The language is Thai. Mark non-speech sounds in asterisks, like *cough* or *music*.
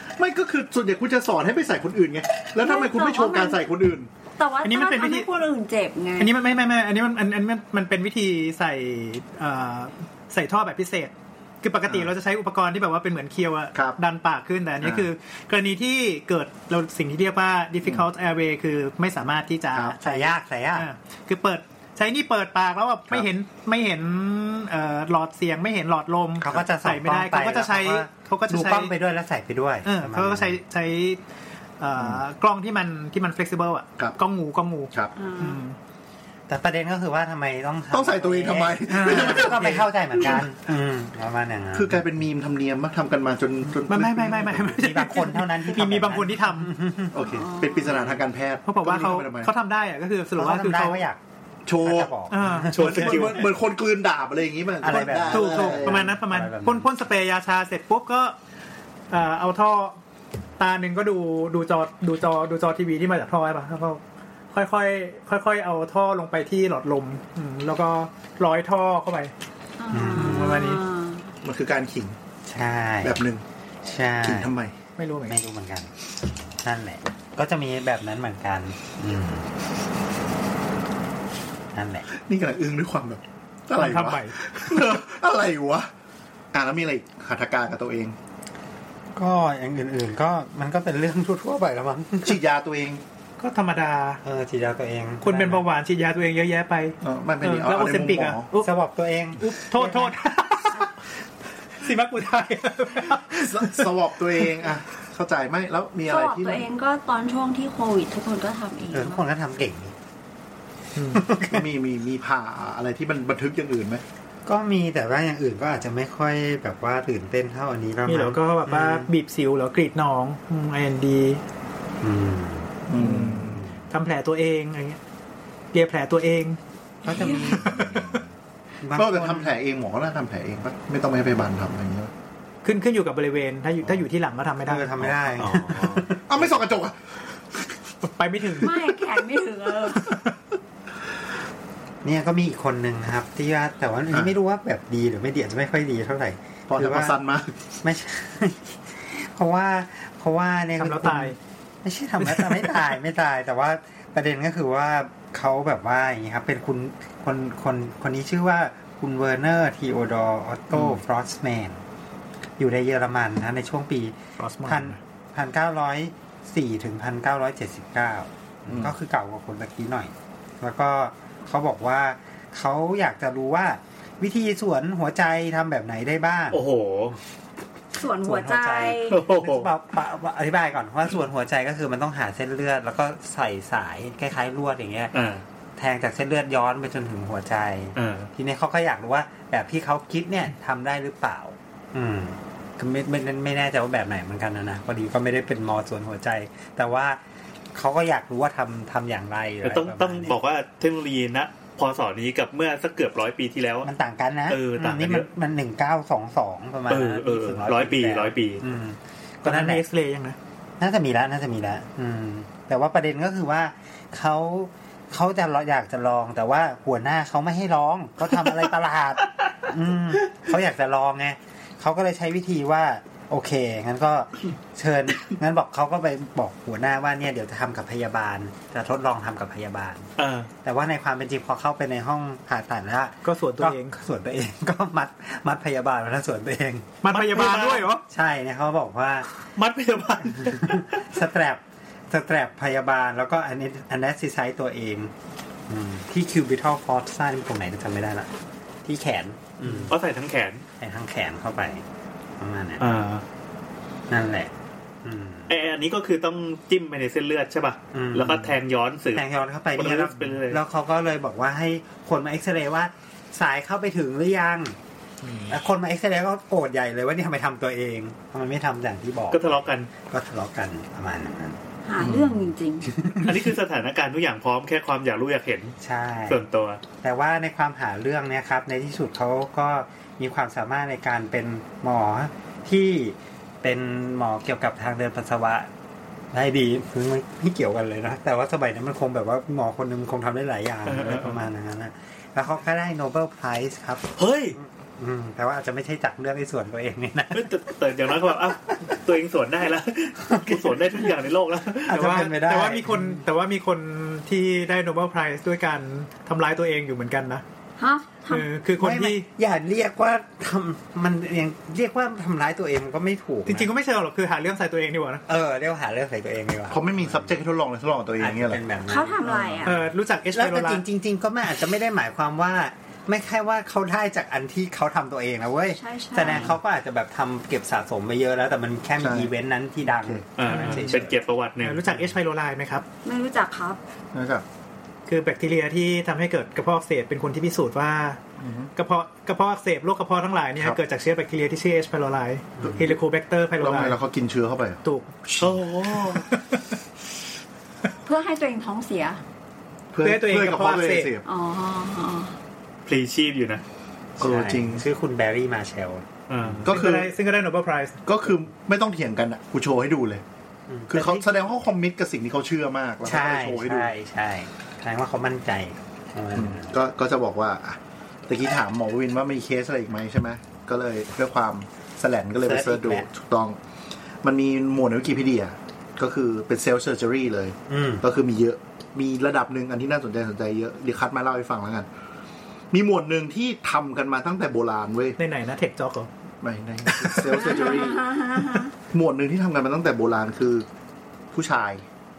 ไม่ก็คือส่วนใหญ่คุณจะสอนให้ไปใส่คนอื่นไงแล้วทำไมคุณไม่โชว์การใส่คนอื่น แต่ว่า อันนี้มันเป็น ถ้า วิธี ทำให้คนอื่นเจ็บไง อันนี้มันไม่ไม่ไม่อันนี้มันอันอันมันมันเป็นวิธีใส่เอ่อใส่ท่อแบบพิเศษ คือปกติ อ่า เราจะใช้อุปกรณ์ที่แบบว่าเป็นเหมือนเคียวอะ ครับ ดันปากขึ้นแต่อันนี้ อ่า คือกรณีที่เกิดเราสิ่งที่เรียกว่า difficult airway คือไม่สามารถที่จะ ครับ ใส่ยากใส่ยาก อ่าคือเปิดใช้นี่เปิดปากแล้วแบบไม่เห็นไม่เห็นเอ่อหลอดเสียงไม่เห็นหลอดลม เขาก็จะส่อ ใส่ ง ไม่ได้ กล้อเขางป ก็จะใช้ แล้ว เขาก็จะ ดู ใช้ กล้องไปด้วยแล้วใส่ไปด้วย เออเขาก็ใช้ใช้เอ่ออกล้องที่มันที่มัน flexible อะ ครับ กล้องงูกล้องงู ครับ อ่า อืม แต่ประเด็นก็คือว่าทำไมต้อง ต้องใส่ตัวเองทำไม ก็ไม่เข้าใจเหมือนกัน อืมประมาณอย่างนั้น คือกลายเป็นมีมทำเนียมมาทำกันมาจนจน ไม่ไม่ไม่ไม่ไม่ไม่ มีบางคนเท่านั้นที่ มี ทำแบบนั้น มีบางคนที่ทำ โอเค เป็นปริศนาทางการแพทย์ เพราะบอกว่าเขา ไม่รู้ทำไปทำไม เขาทำได้อะก็คือสรุป เพราะ ว่า ว่า คือ ทำได้ เขา ก็อยาก โชว์ จะบอก เออ โชว์ส เห กิล มือนเหมือนคนกลืนดาบอะไรอย่างนี้มัน อะไรแบบนั้น ถูกถูกประมาณนั้นประมาณ อะไรแบบนั้น พ่นพ่นสเปรย์ยาชาเสร็จปุ๊บก็เอ่อเอาท่อตาหนึ่งก็ดูดูจอดูจอดูจอทีวีที่มาจากท่อใช่ปะแล้วก็ค่อยค่อยค่อยๆค่อยๆเอาท่อลงไปที่หลอดลมอืมแล้วก็ร้อยท่อเข้าไป ประมาณนี้ มันคือการขิง ใช่ แบบหนึ่ง ใช่ ขิงทำไม ไม่รู้เหมือนกั ไม่ น รู้เหมือนกัน นั่นแหละ ก็จะมีแบบนั้นเหมือนกัน อืมนั่นแหละ นี่กำลังอึ้งด้วยความแบบอะไร มันทำ วะ ไป เออ *laughs* อะไรวะอ่ะแล้วมีอะไรอีกหัตถการกับตัวเอง ก็อย่างอื่น ๆ ก็มันก็เป็นเรื่องทั่วๆไปแล้วมั้ง ฉีดยาตัวเอง ก็ธรรมดา เออฉีดยาตัวเอง คนเป็นเบาหวานฉีดยาตัวเองเยอะแยะไป เออมันเป็น เออ นี่ แล้วโอ เอาใน เซ มุม ปิก หม อะ อ อุ๊บ สวอบตัวเอง อุ๊บโทษโทษ *laughs* สิมักกูไทย สสวอบตัวเองอ่ะเข้าใจไหมแล้วมี ส อะไร อบ ที่ ตัวเองก็ตอนช่วงที่โควิดทุกคนก็ทำเอง เออทุกคนก็ทำเก่งนี่ มีมีมีผ่าอะไรที่มันบันทึกอย่างอื่นไหม ก็มีแต่ว่าอย่างอื่นก็อาจจะไม่ค่อยแบบว่าตื่นเต้นเท่าอันนี้แล้ว มีเหรอก็แบบว่าบีบสิวเหรอกรีดหน้องไอเอ็นดี อืม ทำแผลตัวเองอะไรเงี้ยเลียแผลตัวเอง ก็จะมีบาง นอกจาก คน ทำแผลเองหมอก็น่าทำแผลเองปะไม่ต้องไปให้พยาบาลทำอะไรอย่างเงี้ย ขึ้นขึ้นอยู่กับบริเวณ ถ้าอยู่ถ้าอยู่ที่หลังก็ทำไม่ได้ เออทำไม่ได้ อ๋อ อ้าวไม่ส่องกระจกอ่ะ ไปไม่ถึง ไม่แขนไม่ถึงเออ เนี่ยก็มีอีกคนนึงนะครับ ที่ว่าแต่ว่าอันนี้ไม่รู้ว่าแบบดีหรือไม่ดีอาจจะไม่ค่อยดีเท่าไหร่ พอ คื จะมา ว่า สั้นมาก ไม่ *laughs* ใช่ เพราะว่า เพราะว่าเนี่ย ทำแล้ว คือคุณ ตาย ไม่ใช่ทำแล้วตายไม่ตาย *laughs* ไม่ตาย แต่ว่าประเด็นก็คือว่าเขาแบบว่าอย่างนี้ครับ เป็นคุณคนคนคนนี้ชื่อว่าคุณเวอร์เนอร์ทีโอดอร์ออตโตฟรอสแมนอยู่ในเยอรมันนะในช่วงปี รอสมอ พัน น พันเก้าร้อยสี่ถึงพันเก้าร้อยเจ็ดสิบเก้าก็คือเก่ากว่าคนตะกี้หน่อย แล้วก็เขาบอกว่าเขาอยากจะรู้ว่าวิธีสวนหัวใจทำแบบไหนได้บ้าง โอ้โห ส่วนหัวใจ โอ้โห แบบปะปะอธิบายก่อนว่าส่วนหัวใจก็คือมันต้องหาเส้นเลือด แล้วก็ใส่สายคล้ายๆลวดอย่างเงี้ย อ่า แทงจากเส้นเลือดย้อนไปจนถึงหัวใจ อ่า ทีนี้เขาก็อยากรู้ว่า แบบที่เขาคิดเนี่ยทำได้หรือเปล่า อืมคือไม่ไม่ไม่ไม่แน่ใจว่าแบบไหนเหมือนกันนะนะพอดีก็ไม่ได้เป็นหมอส่วนหัวใจ แต่ว่าเขาก็อยากรู้ว่าทำทำอย่างไระไร แต่ต้อง ประมาณ ต้องบอกว่าเทคโนโลยีนะพอสอนนี้กับเมื่อสักเกือบร้อยปีที่แล้ว มันต่างกันนะ เออต่างกัน นี่ เย มัน อะ มันหนึ่งเก้าสองสองประมาณ เออ นั้น เออ ถึง ร้อยปีร้อยปี อืม ตอ ก็ นนั้ นั่น น แหละ เอ็กซเรย์ยังนะ น่าจะมีแล้วน่าจะมีแล้วอืม แต่ว่าประเด็นก็คือว่าเขาเขาจะอยากจะลอง แต่ว่าหัวหน้าเขาไม่ให้ลองเขาทำอะไรประหลา *laughs* ด อืมเขาอยากจะลองไงเขาก็เลยใช้วิธีว่า โอเคงั้นก็เชิญ งั้นบอกเขาก็ไปบอกหัวหน้าว่าเนี่ยเดี๋ยวจะทำกับพยาบาล จะทดลองทำกับพยาบาล เออ แต่ว่าในความเป็นจริงพอเข้าไปในห้องผ่าตัดแล้ว ก็สวนตัวเอง ก็สวนตัวเอง *laughs* ก็มัดมัดพยาบาลไว้แล้วสวนตัวเอง มันพยาบาลด้วยเหรอ ใช่เนี่ยเขาบอกว่า มัดพยาบาล สแตรปสแตรปพยาบาลแล้วก็อันนี้อันนี้ซีไซตัวเองอืมที่คิวบิทัลฟอร์ซ่านี่ตรงไหนจำไม่ได้ละที่แขนอืม ก็ใส่ทั้งแขน ใส่ทั้งแขนเข้าไปประมาณเนี้ย อ่า นั่นแหละ อืม ไออันนี้ก็คือต้องจิ้มไปในเส้นเลือดใช่ป่ะ อืม แล้วก็แทงย้อนสื่อ แทงย้อนเข้าไป คน เนี่ยละแล้ว ลึกไปเลย แล้วเขาก็เลยบอกว่าให้คนมาเอ็กซเรย์ว่าสายเข้าไปถึงหรือยังแล้วคนมาเอ็กซเรย์ก็โกรธใหญ่เลยว่าเนี่ยทำไมทำตัวเองทำไมไม่ทำอย่างที่บอก ก็ทะเลาะกัน ก็ทะเลาะกันประมาณนั้น หาเรื่องจริง อันนี้คือสถานการณ์ทุกอย่างพร้อมแค่ความอยากรู้อยากเห็น ใช่ ส่วนตัว แต่ว่าในความหาเรื่องเนี่ยครับ ในที่สุดเขาก็มีความสามารถในการเป็นหมอที่เป็นหมอเกี่ยวกับทางเดินปัสสาวะได้ดีคือมันไม่เกี่ยวกันเลยนะแต่ว่าสมัยนั้นมันคงแบบว่าหมอคนหนึงคงทำได้หลายอย่าง เออเออเออ อะไรประมาณนั้นนะแล้วเขาก็ได้โนเบิลไพรส์ครับ เฮ้ย อืมแต่ว่าอาจจะไม่ใช่จากเรื่องในส่วนตัวเองนี่นะ เฮ้ยแต่แต่อย่างน้อยก็แบบอ้าวตัวเองสวนได้แล้วกูสวนได้ทุกอย่างในโลกแล้ว อาจ แต่ จะ ว่า เป็นไปได้ แต่ว่ามีคนแต่ว่ามีคนที่ได้โนเบิลไพรส์ด้วยการทำร้ายตัวเองอยู่เหมือนกันนะ ๆ ฮะท เออคือคน ไม่ไม่ ที่ อย่าเรียกว่าทำมันยังเรียกว่าทำร้ายตัวเองมันก็ไม่ถูก จริงๆก็ไม่เชิงหรอกคือหาเรื่องใส่ตัวเองดีกว่านะ เออเรียกว่าหาเรื่องใส่ตัวเองดีกว่า เขาไม่มี subject ให้ทดลองเลยทดลองกับตัวเอง อาจ เงี้ จะ ยเหร เป็ อน แบบ ำ นั้น เขาทำอะไรอ่ะ เออรู้จักเอช แล้ว เปโร แต่ ลา จริงๆจริง ๆ ก็ไม่อาจจะไม่ได้หมายความว่า ไม่ใช่ว่าเขาได้จากอันที่เขาทำตัวเองนะเว้ย ใช่ใช่ แสดงเขาก็อาจจะแบบทำเก็บสะสมไปเยอะแล้ว แต่มันแค่มีอีเวนต์นั้นที่ดัง อ่าเป็นเกียรติประวัติห เอ นึ่ง อรู้จักเอชไพโรไลไหมครับ ไม่รู้จักครับ นะครับ คือแบคทีเรียที่ทำให้เกิดกระเพาะอักเสบเป็นคนที่พิสูจน์ว่า อือฮึ กระเพาะกระเพาะอักเสบโรคกระเพาะทั้งหลายเนี่ย ครับ เกิดจากเชื้อแบคทีเรียที่ชื่อเอชไพโรไลเฮลิโคแบคเตอร์ไพโร แล้ว ไล ไงแล้วเขากินเชื้อเข้าไป ถูก โอ้โห เพื่อให้ตัวเองท้องเสีย เพื่ เพื่อให้ตัวเอง พื่ กระเพาะอักเสบ เสพ อ๋ออ๋อ พลีชีพอยู่นะ เออจริง ชื่อคุณแบร์รี่มาเชล อ่า ก็คือ ซึ่งได้ซึ่งก็ได้โนเบิลไพรส์ ก็คือไม่ต้องเถียงกันอ่ะกูโชว์ให้ดูเลย คือเขาแสดงว่าเขาคอมมิตกับสิ่งที่เขาเชื่อมากแล้วเขา ใช่ ก็เลยโชว์ให้ดู ใช่ใช่แสดงว่าเขามั่นใจ อืมก็ก็จะบอกว่าอ่ะตะกี้ถามหมอวินว่ามีเคสอะไรอีกไหมใช่ไหมก็เลยด้วยความแสลนก็เลยไปเสิร์ชดูถูกต้อง มันมีหมวดในวิกิพีเดีย ก็คือเป็นเซลล์เซอร์เจอรี่เลย อืม ก็คือมีเยอะ มีระดับหนึ่งอันที่น่าสนใจสนใจเยอะเดี๋ยวคัดมาเล่าให้ฟังแล้วกัน มีหมวดหนึ่งที่ทำกันมาตั้งแต่โบราณเว้ย ในไหนนะเทคจ็อกเหรอ ไม่ในเซลล์เซอร์เจอรี่ อ๋อ หมวดหนึ่งที่ทำกันมาตั้งแต่โบราณคือ ผู้ชาย